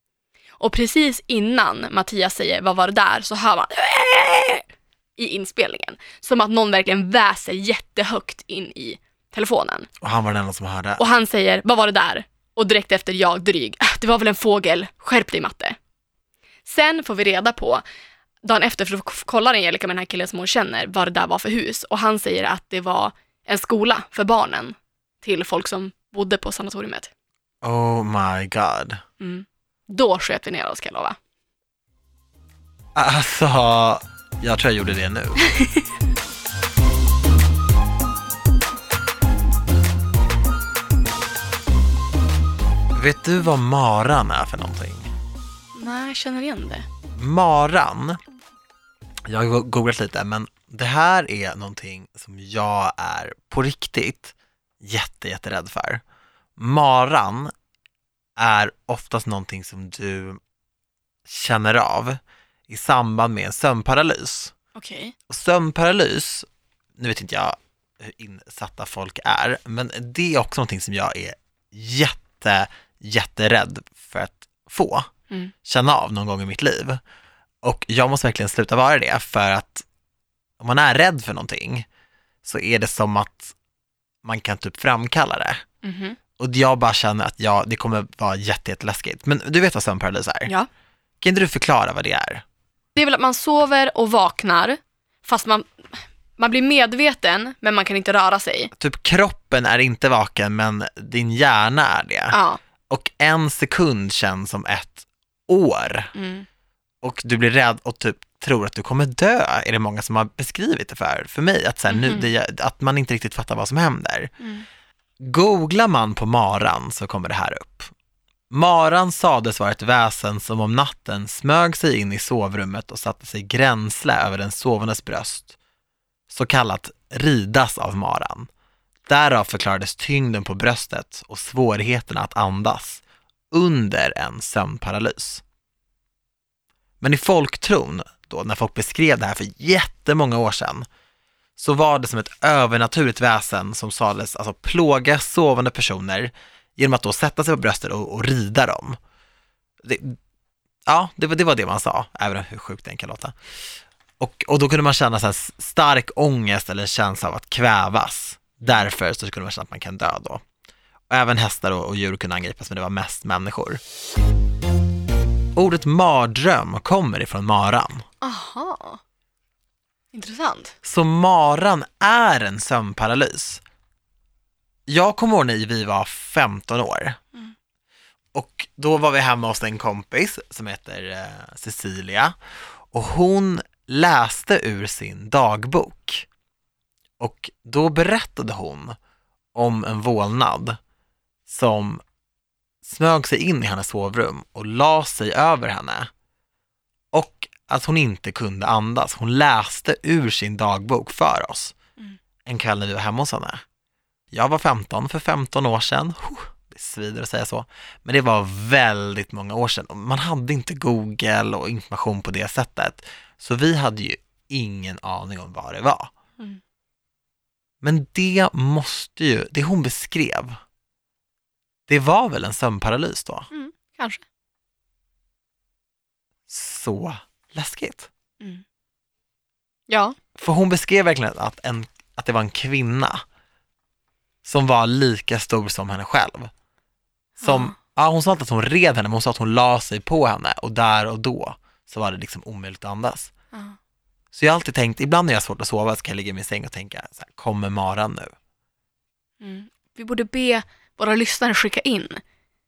Och precis innan Mattias säger vad var det där så hör man i inspelningen. Som att någon verkligen väser jättehögt in i telefonen. Och han var den enda som hörde. Och han säger vad var det där? Och direkt efter jag dryg, "Ah, det var väl en fågel, skärp dig matte. Sen får vi reda på, dagen efter, för då kollar Angelica med den här killen som hon känner, vad det där var för hus. Och han säger att det var en skola för barnen till folk som bodde på sanatoriumet. Oh my god. Mm. Då sköt vi ner oss kan jag lova. Alltså, jag tror jag gjorde det nu. Vet du vad maran är för någonting? Nej, jag känner igen det. Maran, jag har googlat lite, men det här är någonting som jag är på riktigt jätte, jätterädd för. Maran är oftast någonting som du känner av i samband med en sömnparalys. Okej. Och sömnparalys, nu vet inte jag hur insatta folk är, men det är också någonting som jag är jätte, jätterädd för att få Mm. känna av någon gång i mitt liv. Och jag måste verkligen sluta vara det för att om man är rädd för någonting så är det som att man kan typ framkalla det. Mhm. Och jag bara känner att ja, det kommer vara jätte- jätteläskigt. Men du vet vad sömnparalys är? Ja. Kan inte du förklara vad det är? Det är väl att man sover och vaknar, fast man, man blir medveten, men man kan inte röra sig. Typ kroppen är inte vaken, men din hjärna är det. Ja. Och en sekund känns som ett år. Mm. Och du blir rädd och typ tror att du kommer dö, är det många som har beskrivit det för, för mig. Att, så här, nu, Mhm. det, att man inte riktigt fattar vad som händer. Mm. Googlar man på maran så kommer det här upp. Maran sades vara ett väsen som om natten smög sig in i sovrummet och satte sig gränsle över den sovandes bröst. Så kallat ridas av maran. Därav förklarades tyngden på bröstet och svårigheterna att andas under en sömnparalys. Men i folktron, då när folk beskrev det här för jättemånga år sedan, så var det som ett övernaturligt väsen som sades alltså plåga sovande personer genom att då sätta sig på bröstet och, och rida dem. Det, ja, det var, det var det man sa, även hur sjukt det än kan låta. Och, och då kunde man känna så här stark ångest eller en känsla av att kvävas. Därför så kunde man känna att man kan dö då. Och även hästar och, och djur kunde angripas, men det var mest människor. Ordet mardröm kommer ifrån maran. Aha. Intressant. Så maran är en sömnparalys. Jag kommer ihåg när vi var 15 år. Mm. Och då var vi hemma hos en kompis som heter eh, Cecilia. Och hon läste ur sin dagbok. Och då berättade hon om en vålnad som smög sig in i hennes sovrum och la sig över henne. Och att hon inte kunde andas. Hon läste ur sin dagbok för oss Mm. en kväll när vi var hemma hos henne. Jag var 15 för 15 år sedan. Det svider att säga så. Men det var väldigt många år sedan. Man hade inte Google och information på det sättet. Så vi hade ju ingen aning om vad det var. Mm. Men det måste ju, det hon beskrev, det var väl en sömnparalys då? Mm, kanske. Så läskigt. Mm. Ja. För hon beskrev verkligen att, en, att det var en kvinna som var lika stor som henne själv. Som, ja. hon sa inte att hon red henne, men hon sa att hon la sig på henne och där och då så var det liksom omöjligt att andas. Ja. Så jag har alltid tänkt, ibland när jag har svårt att sova så kan jag ligga i min säng och tänka, så här, kommer maran nu? Mm. Vi borde be våra lyssnare skicka in